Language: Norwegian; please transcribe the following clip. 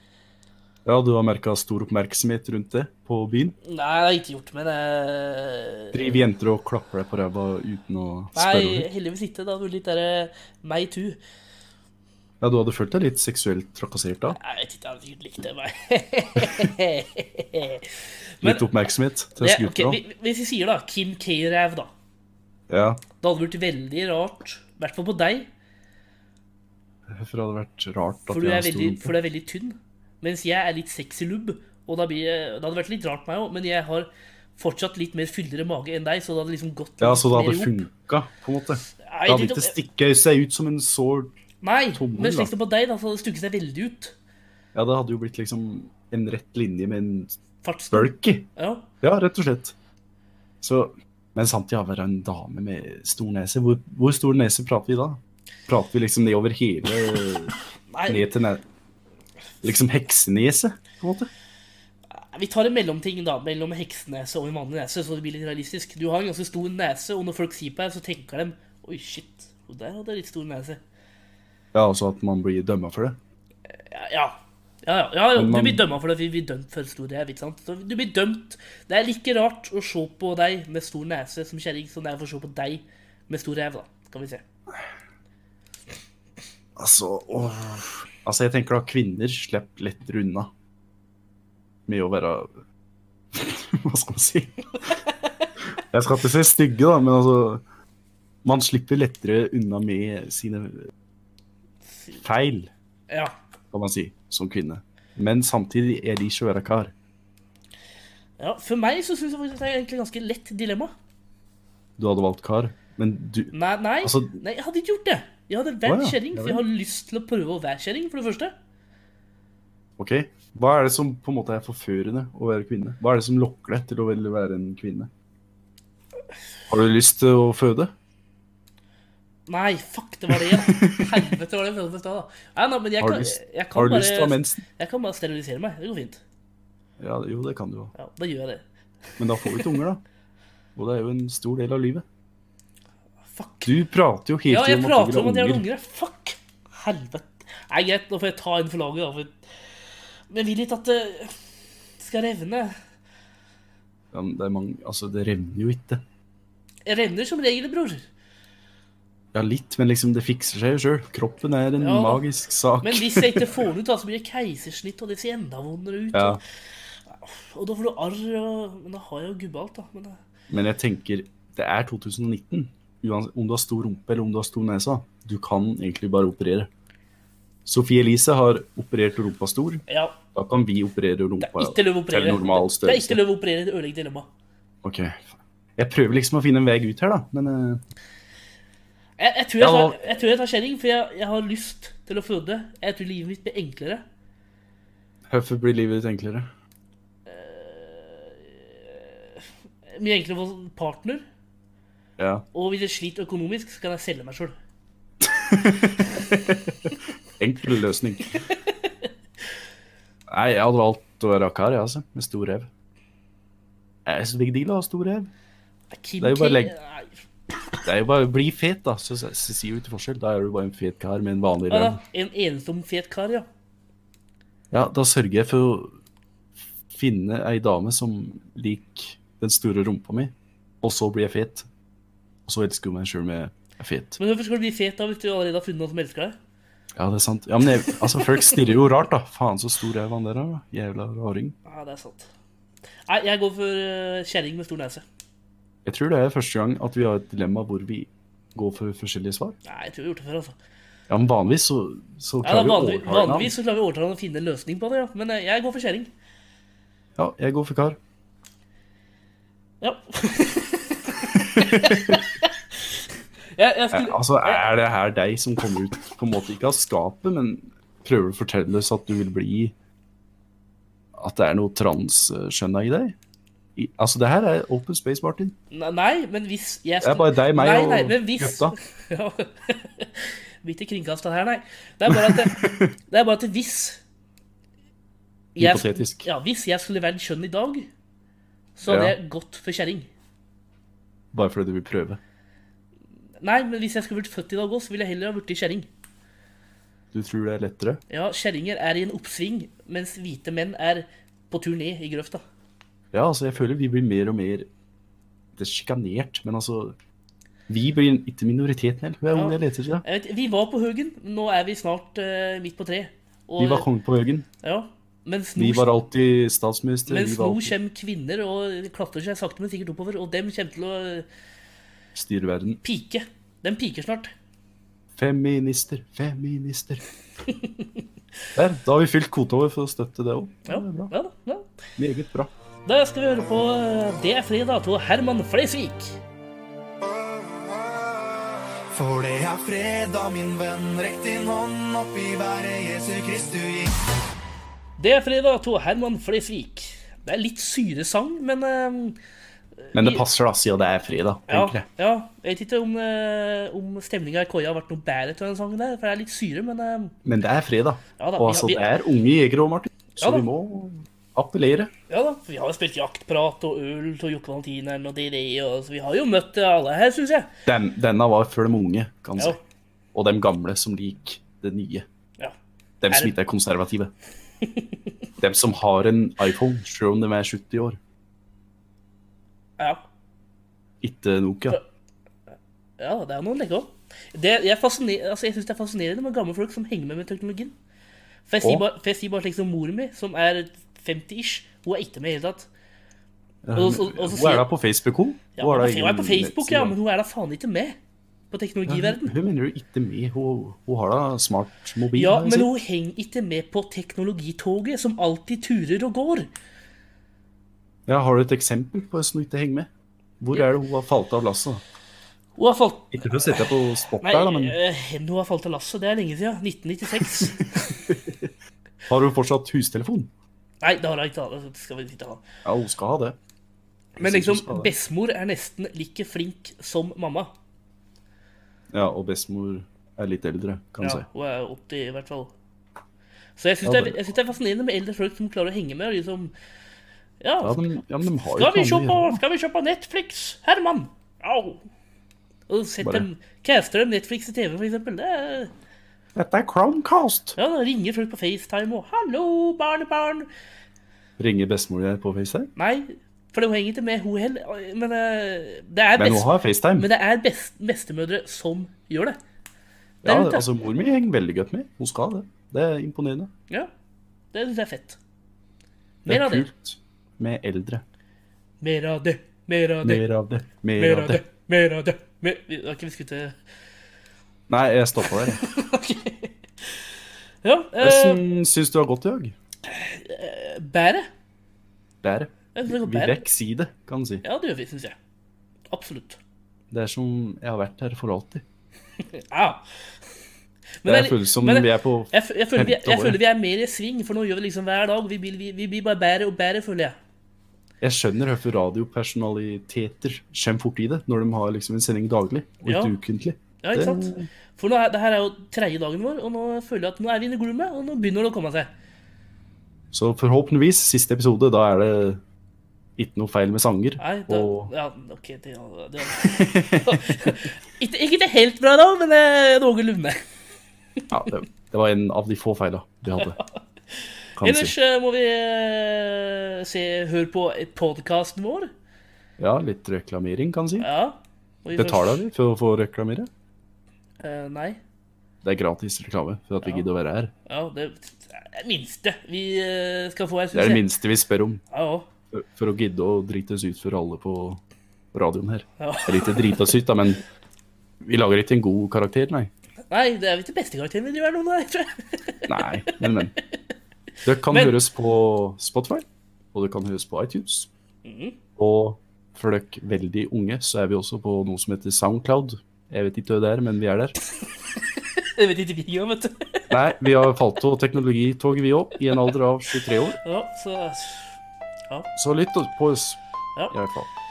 Ja, du har merka stor oppmerksomhet rundt det på byen? Nei, det har jeg ikke gjort, men eh, Driver jenter og klapper deg på ræva uten å spørre? Nei, over? heldigvis ikke. Det hadde vært litt derre meg too. Ja, du hadde følt deg litt seksuelt trakassert da? Jeg vet ikke, han sikkert likte meg. Men- Litt oppmerksomhet til det, oss ok, gutter òg? vi- hvis vi sier da Kim K-ræv, da. Ja. Det hadde vært veldig rart, i hvert fall på deg, For det hadde vært rart for at du jeg er har stor veldig, for rumpe. du er veldig tynn. Mens jeg er litt sexy lubb, og da blir jeg, det hadde vært litt rart meg òg, men jeg har fortsatt litt mer fyldigere mage enn deg, så det hadde liksom gått Ja, så det litt hadde mer ihop. funka, på en måte. Nei, Det hadde litt ikke opp- stikket seg ut som en sår Nei, tommel, men da. slik som på deg, da, så hadde det stukket seg veldig ut. Ja, det hadde jo blitt liksom en rett linje med en Fartsspøl. bølk i. Ja. Ja, rett og slett. Så, men samtidig å være en dame med stor nese, hvor, hvor stor nese prater vi da? Prater vi liksom ned over hele, Nei, ned til ned, liksom heksenese, på en måte? vi tar en mellomting da, mellom heksenese og en vanlig nese, så det blir litt realistisk. Du har en ganske stor nese, og når folk sier på deg, så tenker de Oi, shit, hun der hadde litt stor nese. Ja, altså at man blir dømmet for det. Ja, ja. ja, ja, ja, ja. Men Du man- blir dømt for det, vi blir dømt for stor ræv, ikke sant? Så du blir dømt. Det er like rart å se på deg med stor nese som kjerring som det er for å se på deg med stor ræv, da. Skal vi se. Altså, åh. altså jeg tenker da kvinner slipper lettere unna med å være Hva skal man si? Jeg skal ikke se stygge, da, men altså Man slipper lettere unna med sine feil, Ja. kan man si, som kvinne. Men samtidig er de ikke å være kar. ja. For meg så syns jeg faktisk det er egentlig ganske lett dilemma. Du hadde valgt kar, men du Nei, nei, Altså- nei, jeg hadde ikke gjort det. Jeg hadde vært Å, ja. kjerring, Ja, for jeg har lyst til å prøve å være kjerring, for det første. OK? Hva er det som på en måte er forførende å være kvinne? Hva er det som lokker deg til å ville være en kvinne? Har du lyst til å føde? Nei, fuck, det var det. Ja. Helvete var det jeg følte på i stad. da. Nei, nei, men jeg Har du kan, lyst- jeg, kan Har du bare, lyst til å ha mensen? jeg kan bare sterilisere meg. Det går fint. Ja, jo, det kan du jo. Ja, Da gjør jeg det. Men da får vi ikke unger, da. Og det er jo en stor del av livet. Fuck. Du prater jo hele Ja, jeg tiden prater om om at jeg vil ha har unger. unger. Fuck! Helvete. Nei, greit, nå får jeg ta inn for laget, da. For... Men jeg vil ikke at det skal revne. Ja, men det, er mange, altså, det revner jo ikke. Jeg revner som regel, bror. Ja, litt, men liksom, det fikser seg jo sjøl. Kroppen er en Ja. magisk sak. Men hvis jeg ikke får den ut, da, så blir det keisersnitt, og det ser enda vondere ut. Ja, Og, og da får du arr, og Men da har jeg jo gubbe alt, da. Men eh, men jeg tenker, det er 2019. Uans om du har stor rumpe eller om du har stor nesa, du kan egentlig bare operere. Sophie Elise har operert rumpa stor. ja, Da kan vi operere rumpa det er ikke lov å til operere. normal Det er ikke størrelse. lov å operere et ødeleggende dilemma. Ok. Jeg prøver liksom å finne en vei ut her, da. Men eh, Jeg, jeg, tror jeg, Ja, og- tar, jeg tror jeg tar kjerring, for jeg, jeg har lyst til å føde. Jeg tror livet mitt blir enklere. hvorfor blir livet ditt enklere? Mye enklere å få partner. Ja. Og hvis jeg sliter økonomisk, så kan jeg selge meg sjøl. Enkel løsning. Nei, jeg hadde valgt å være akar, jeg, altså. Med stor rev. Jeg syns big deal å ha stor rev. Det er jo bare legg- Det er jo bare bli fet, da. Så, så, så sier jo ikke forskjell. Da er du bare en fet kar med en vanlig Ja, da, rev. en ensom, fet kar, ja. Ja, da sørger jeg for å finne ei dame som liker den store rumpa mi, og så blir jeg fet. Og så elsker hun meg sjøl om jeg er fet. Men hvorfor skal du bli fet da hvis du allerede har funnet noen som elsker deg? Ja, det er sant. Ja, men jeg, altså, folk stirrer jo rart, da. Faen, så stor ræv han der er, da. Jævla raring. Ja, det er sant. Nei, jeg går for eh, kjerring med stor nese. Jeg tror det er første gang at vi har et dilemma hvor vi går for forskjellige svar. Nei, jeg tror vi har gjort det før, altså. Ja, men vanligvis så, så Ja, da, klarer vi å vanlig, overtale navn. vanligvis så klarer vi å overtale han å finne en løsning på det, ja. Men eh, jeg går for kjerring. Ja, jeg går for kar. Ja. jeg, jeg Eh, skulle Altså, er det her deg som kommer ut på en måte ikke av skapet, men prøver å fortelle oss at du vil bli At det er noe transskjønna i deg? I, altså, det her er open space, Martin. Nei, Nei, men hvis jeg Det er bare deg, meg nei, og nei, men hvis... gutta. Ja. Blir ikke kringkasta her, nei. Det er bare at, det, det er bare at hvis Hypotetisk. Ja, hvis jeg skulle vært kjønn i dag, så hadde Ja. jeg gått for kjerring. Bare fordi du vil prøve. Nei, men hvis jeg skulle vært født i dag òg, så ville jeg heller ha blitt kjerring. Du tror det er lettere? Ja, kjerringer er i en oppsving, mens hvite menn er på tur ned i grøfta. Ja, altså, jeg føler vi blir mer og mer Det er sjikanert, men altså Vi blir ikke minoriteten heller. Vi er Ja. unge leter til det. Jeg vet, vi var på Høgen, nå er vi snart eh, midt på treet. Og- Vi var konge på Haugen. ja, mens nå, Vi var alltid statsminister. mens Vi var nå alltid kommer kvinner og klatrer seg sakte, men sikkert oppover, og dem kommer til å styrer verden. pike. Den piker snart. Feminister, feminister. Der, da har vi fylt kvota vår for å støtte det òg. Ja, bra. ja, ja. Meget bra. Da skal vi høre på eh, Det er fredag av Herman Flesvig. For det er fredag, min venn, rekk din hånd opp i været, Jesu Kristu gikk. Det er fredag av Herman Flesvig. Det er litt syresang, men eh, Men det passer, da, siden det er fredag. ja, egentlig. ja, jeg vet ikke om, eh, om stemninga i koia har vært noe bedre til den sangen der, for det er litt syre, men eh, Men det er fredag. Ja da, og vi- altså, vi- det er unge jegere òg, Martin. Så Ja da. vi må appellere. ja da. Vi har jo spilt jaktprat og øl og Jokke Valentineren og DDE, og så vi har jo møtt eh, alle her, syns jeg. Den, denne var før de unge, kan si. Ja. Og de gamle som liker det nye. ja. Dem Er som det- ikke er konservative. Dem som har en iPhone, selv om de er 70 år. ja. Ikke Nokia. Ja, det er noe å legge om. Det, jeg fasciner- altså, jeg syns det er fascinerende med gamle folk som henger med med teknologien. For jeg Å. sier bare, for jeg sier bare slik som moren min, som er 50-ish, hun er ikke med i det hele tatt. Og, så- og, og Hun så sier er da jeg på Facebook, hun. ja, hun da er ingen på Facebook, ja, nettside. men hun er da faen ikke med på teknologiverden. Hun mener jo ikke med. Hun, hun har da smart mobil. Ja, har jeg men sett. hun henger ikke med på teknologitoget, som alltid turer og går. ja, har du et eksempel på hvordan hun ikke henger med? Hvor er det hun har falt av lasset? da? Hun har falt Ikke for å sette deg på spot Nei, der, da, men øh, hen hun har falt av lasset, det er lenge siden. 1996. har hun fortsatt hustelefon? Nei, det har hun ikke. Det skal vi ikke ha. Ja, hun skal ha det. Jeg synes hun Men liksom, skal ha det. bestemor er nesten like flink som mamma. Ja, og bestemor er litt eldre, kan du Ja, si. hun er 80 i hvert fall. Så jeg syns Ja, det, er- det- jeg synes det er fascinerende med eldre folk som klarer å henge med. og Liksom, ja, Ja, de, ja, men de har jo skal vi ikke noe se annet å på, gjøre. skal vi se på Netflix, Herman? Au. Og sett Bare- dem, caster dem Netflix i TV, for eksempel. Det er, Dette er Chromecast! ja, da ringer folk på FaceTime og 'Hallo, barnebarn'. Ringer bestemor di på FaceTime? Nei, for de henger ikke med hun heller. Men eh, det er, Men best, hun har FaceTime. men det er best, bestemødre som gjør det. Ja, rundt, ja. altså Mor mi henger veldig godt med. Hun skal det. Det er imponerende. Ja, Det syns jeg er fett. Det Mer er av det. kult med eldre. Mer av det. Mer av det. Mer av det. Mer Mer av det. Mer av det. Mer... vi- Ok, vi skulle til Nei, jeg stoppa der. jeg. Ja. Eh, Hvordan syns du det har gått i dag? bæret. Det er det. Jeg synes det går Vi bæret. rekker si det, kan du si. Ja, det gjør vi, syns jeg. Absolutt. Det er som jeg har vært her for alltid. Ja. Men Det det er- føles som men det- vi er på Jeg, f- jeg, føler, vi, Femte jeg året. føler vi er mer i sving, for nå gjør vi liksom hver dag. Vi blir, vi, vi blir bare bedre og bedre, føler jeg. Jeg skjønner hvorfor radiopersonaliteter kommer fort i det, når de har liksom en sending daglig, og ikke Ja. ukentlig. Ja, ikke sant? For nå er, det her er jo tredje dagen vår, og nå føler jeg at nå er vi inne i gloomet, og nå begynner det å komme seg. Så forhåpentligvis, siste episode, da er det ikke noe feil med sanger. Nei, da, Og ja, ok, det, det, ikke, ikke det helt bra da, men eh, noenlunde. ja, det, det var en av de få feila vi hadde. Kan jeg Ellers si. eh, må vi eh, se, høre på podkasten vår. Ja, litt reklamering, kan jeg si. Ja. må vi Betaler først- vi for å få reklamere? Eh, nei. Det er gratis reklame for at vi Ja. gidder å være her. Ja, det er det minste vi eh, skal få her, Det syns er det jeg. minste vi spør om, Ja, ja. for- for å gidde å drite oss ut for alle på radioen her. Ja. Eller ikke drite oss ut, da, men vi lager ikke en god karakter, nei. Nei, det er vel ikke beste karakteren vi driver nå, nei, tror jeg. Nei, men, men. Det kan Men- høres på Spotify, og det kan høres på iTunes. Mhm. Og for dere veldig unge, så er vi også på noe som heter Soundcloud. Jeg vet ikke hva det er, men vi er der. Jeg vet ikke hvilken, vet du. Nei, vi har falt av teknologitoget, vi òg, i en alder av 23 år. Ja, så Så lytt på oss, Ja. i hvert fall.